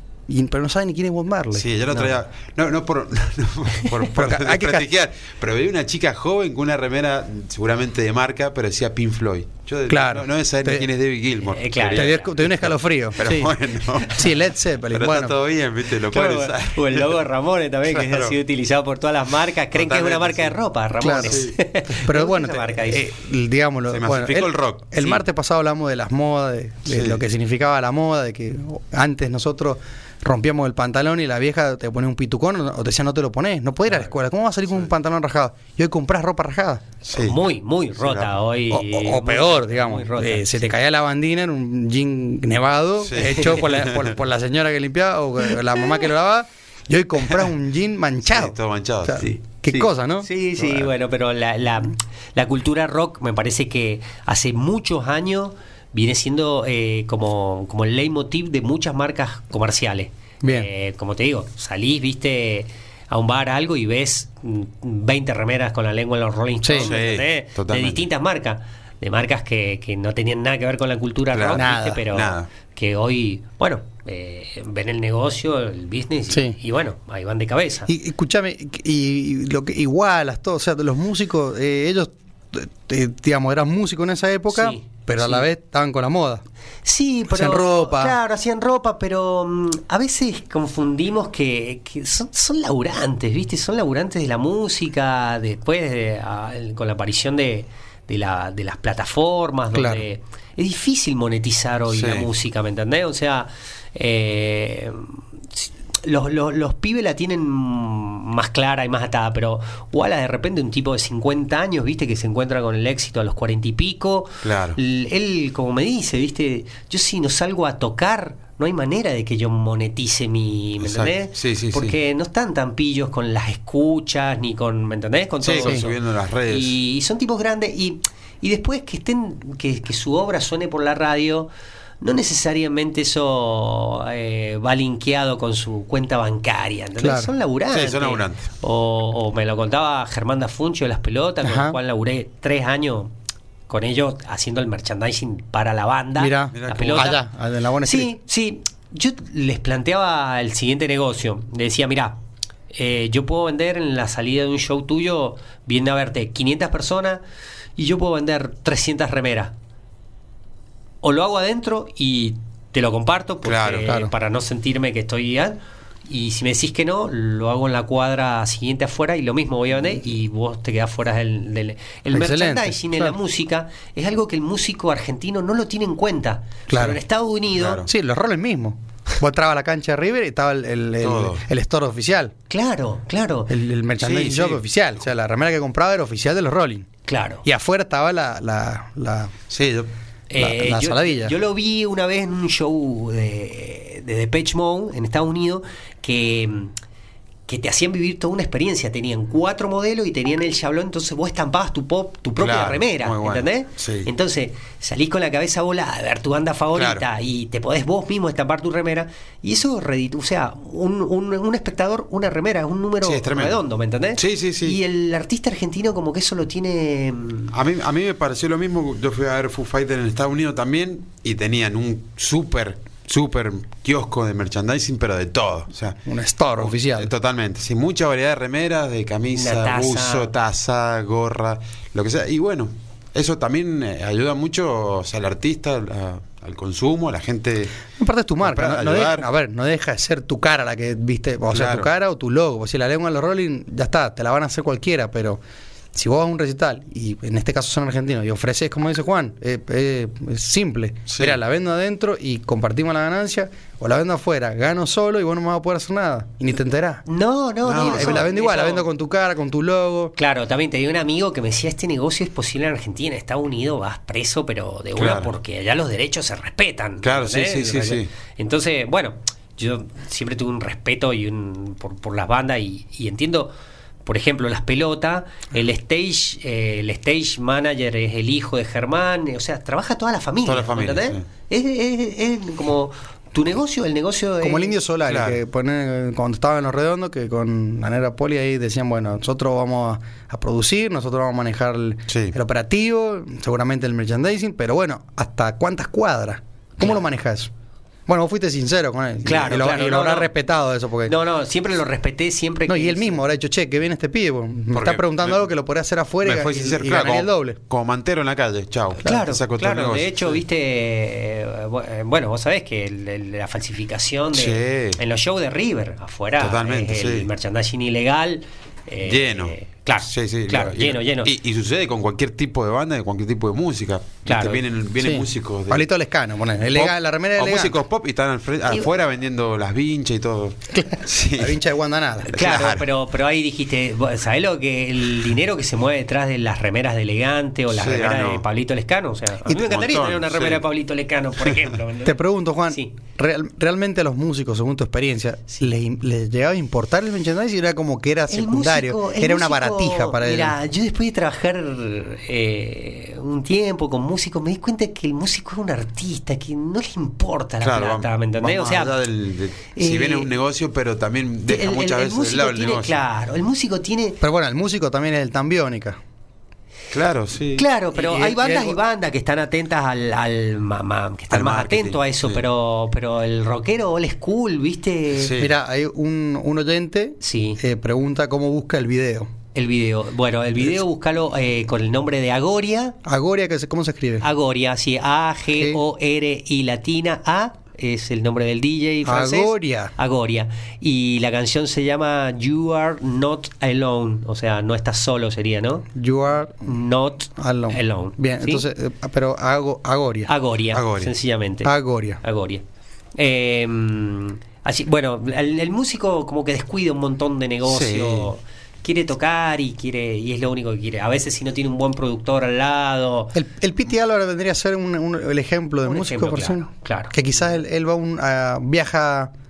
Y, pero no sabe ni quién es Bob Marley. Sí, yo lo traía. No, no por, no, no, por, por Pero hay que desprestigiar, Pero vi una chica joven con una remera, seguramente de marca, pero decía Pink Floyd. Yo de- Claro. no, no de saber ni Te- quién es David Gilmour. Eh, claro. Te dio, te dio un escalofrío. Pero sí. bueno. Sí, Led Zeppelin. Pero bueno, está todo bien, ¿viste? Lo Claro, pueden usar. o el logo de Ramones también, que Claro. ha sido utilizado por todas las marcas. Creen que es una marca Totalmente, de sí. ropa, Claro, Ramones. sí. Me gusta Pero bueno, esa te- marca, dice. eh, digámoslo. Se bueno, masificó el rock. El Sí. martes pasado hablamos de las modas, de, de Sí. lo que significaba la moda, de que antes nosotros rompíamos el pantalón y la vieja te ponía un pitucón o te decía no te lo pones, no puedes ir a la escuela, ¿cómo vas a salir con un pantalón rajado? Y hoy compras ropa rajada. Sí. Muy, muy Sí, rota la- hoy. O, o- o Muy- peor, muy digamos, rota. eh, se te caía la bandina en un jean nevado, Sí. hecho por la, por- por la señora que limpiaba o la mamá que lo lavaba, y hoy compras un jean manchado. Sí, todo manchado, sí. Qué Sí. cosa, ¿no? Sí, sí, bueno, pero la, la- la cultura rock me parece que hace muchos años viene siendo eh, como, como el leitmotiv de muchas marcas comerciales. Bien. Eh, como te digo, salís, viste a un bar algo y ves mm, 20 remeras con la lengua en los Rolling Sí. Stones, Sí, ¿entendés? de totalmente. distintas marcas, de marcas que, que no tenían nada que ver con la cultura Claro. rock, Nada, ¿viste? pero nada. que hoy, bueno, eh, ven el negocio, el business, y- Sí. y, bueno, ahí van de cabeza. Y y escúchame, y, y lo que igualas todo, o sea, los músicos, eh, ellos, eh, eh, digamos, eran músicos en esa época, Sí, pero a sí. la vez estaban con la moda. Sí, pero. Hacían ropa. Claro, hacían ropa, pero mm, a veces confundimos que, que son, son laburantes, ¿viste? Son laburantes de la música, después de- a- con la aparición de, de la- de las plataformas, donde es difícil monetizar hoy Sí. la música, ¿me entendés? O sea, eh, si- los, los- los pibes la tienen más clara y más atada, pero Wala de repente un tipo de 50 años, ¿viste? Que se encuentra con el éxito a los 40 y pico. Claro. L- él, como me dice, viste, yo si no salgo a tocar, no hay manera de que yo monetice mi. ¿Me Exacto. entendés? Sí, sí, sí. Porque no están tan pillos con las escuchas, ni con. ¿Me entendés? Con Sí, todo con eso. subiendo las redes. Y, son tipos grandes. Y, y después que estén. Que, que su obra suene por la radio. No necesariamente eso eh, va linkeado con su cuenta bancaria. ¿entendés? Claro. Son laburantes. Sí, son laburantes. O, o me lo contaba Germán Dafuncio de las pelotas, con Ajá. el cual laburé tres años con ellos haciendo el merchandising para la banda. Mirá, mirá la cómo- pelota. Allá, allá en la buena sí, sí. Yo les planteaba el siguiente negocio. Le decía, mirá, eh, yo puedo vender en la salida de un show tuyo, viene a verte 500 personas y yo puedo vender 300 remeras. O lo hago adentro y te lo comparto porque- Claro, claro. para no sentirme que estoy... ah, Y si me decís que no, lo hago en la cuadra siguiente afuera y lo mismo voy a vender y vos te quedás fuera del... del- el Excelente, merchandising en claro. la música es algo que el músico argentino no lo tiene en cuenta. Claro. Pero en Estados Unidos, Claro. claro, Sí, los roles mismos. Vos entrabas a la cancha de River y estaba el, el, el- Todo. el store oficial, claro, claro. el, el merchandising Sí, sí. shop oficial. O sea, la remera que compraba era oficial de los Rolling. Y afuera estaba la, la, la- Sí, yo- la- la Eh, yo, saladilla. yo lo vi una vez en un show de, de Depeche Mode en Estados Unidos que, mm, que te hacían vivir toda una experiencia. Tenían cuatro modelos y tenían el chablón, entonces vos estampabas tu, pop, tu propia Claro, remera, muy bueno, ¿entendés? sí. Entonces salís con la cabeza volada a ver tu banda favorita Claro. y te podés vos mismo estampar tu remera. Y eso, reditu- o sea, un, un- un espectador, una remera, es un número Sí, es tremendo. redondo, ¿me entendés? Sí, sí, Ah. sí. Y el artista argentino como que eso lo tiene... mm, A mí, a mí me pareció lo mismo. Yo fui a ver Foo Fighters en Estados Unidos también y tenían un súper, súper kiosco de merchandising, pero de todo. O sea, un store eh, oficial. totalmente. Sí, mucha variedad de remeras, de Una camisa, taza. buzo, taza, gorra, lo que sea. Y bueno, eso también eh, ayuda mucho o sea, al artista a, al consumo, la gente. Aparte es tu marca, Comprar, no, no de- ayudar. a ver, no deja de ser tu cara la que viste, o sea, Claro. tu cara o tu logo. Pues si la lengua de los Rolling, ya está, te la van a hacer cualquiera, pero si vos vas a un recital, y en este caso son argentinos, y ofreces, como dice Juan, eh, eh, es simple. Sí. Mira, la vendo adentro y compartimos la ganancia, o la vendo afuera, gano solo y vos no me vas a poder hacer nada, y ni te enterás. No, no, No, tiene Eh, razón, la vendo igual, la eso- vendo con tu cara, con tu logo. Claro, también tenía un amigo que me decía, este negocio es posible en Argentina, en Estados Unidos vas preso, pero de una Claro. porque allá los derechos se respetan. Claro, sí, ¿entendés? sí, sí, sí. Entonces, bueno, yo siempre tuve un respeto y un, por, por las bandas y, y entiendo, por ejemplo, las pelotas, el stage eh, el stage manager es el hijo de Germán, eh, o sea, trabaja toda la familia. Toda la familia, ¿entendés? Es, es- es como tu negocio, el negocio Como el es- indio solar, Claro. que pone, cuando estaba en los redondos, que con la negra poli ahí decían, bueno, nosotros vamos a, a producir, nosotros vamos a manejar el, Sí. el operativo, seguramente el merchandising, pero bueno, ¿hasta cuántas cuadras? ¿Cómo lo manejas? Bueno, vos fuiste sincero con él. y- Claro, y lo, claro, y lo no, habrás no. respetado eso, porque... No, no, siempre lo respeté, siempre No, que- y él mismo habrá dicho, che, que viene este pibe, me Porque está preguntando me- algo que lo podría hacer afuera me y, fue y- sin ser y claro, ganaría como, el doble. como mantero en la calle, chao. Claro, Te saco todo el claro. negocio. De hecho, viste, eh, bu- eh, bueno, vos sabés que el- el- la falsificación de, Sí. en los shows de River afuera, Totalmente, es el sí. merchandising ilegal. eh, lleno. eh, claro, Sí, sí, claro, y- lleno, lleno. Y, y sucede con cualquier tipo de banda, de cualquier tipo de música. Claro. Viste, Vienen, vienen Sí. músicos de. Pablito Lescano, poner. pop, la remera o de músicos pop y están al fre- afuera vendiendo las vinchas y todo. Sí. La vincha de Guandanara. Claro, Claro. Pero, pero ahí dijiste, vos ¿sabés lo que el dinero que se mueve detrás de las remeras de Elegante o las Sí, remeras ah, no. de Pablito Lescano? O sea, a mí te- me encantaría montón, tener una remera sí. de Pablito Lescano, por ejemplo. ¿me Te entendés? pregunto, Juan, Sí. real- ¿realmente a los músicos, según tu experiencia, Sí. les, les llegaba a importar el merchandising? Era como que era El secundario, músico- el era una músico- baratija para Mira, él. Oh, yo después de trabajar eh, un tiempo con músicos, me di cuenta que el músico es un artista, que no le importa la Claro, plata, vamos- ¿me entendés? vamos o sea, allá del- de- si eh, bien es un negocio, pero también deja el- el- muchas el veces músico del lado el tiene- negocio. Claro, el músico tiene. Pero bueno, el músico también es el tambiónica. Claro, sí. Claro, pero Y- y- hay bandas y- y, bandas que están atentas al, al ma- ma- que están Al más marketing, atentos a eso, sí. pero pero el rockero old school, ¿viste? Sí. Mira, hay un, un oyente Sí. eh, pregunta cómo busca el video. El video. Bueno, el video búscalo eh, con el nombre de Agoria. Agoria, que se- ¿cómo se escribe? Agoria, sí, A-G-O-R-I latina A, es el nombre del DJ francés. Agoria. Agoria. Y la canción se llama You Are Not Alone, o sea, no estás solo sería, ¿no? You are Not alone. Alone. Bien, ¿sí? entonces, eh, pero hago Agoria. Agoria, Agoria. sencillamente. Agoria. Agoria. Eh, así, bueno, el, el músico como que descuida un montón de negocio. Quiere tocar y quiere y es lo único que quiere. A veces si no tiene un buen productor al lado. El, el Piti Álvarez vendría a ser un- un- el ejemplo de Un músico ejemplo, por claro, sí. claro. Que quizás él, él va un, a- viaja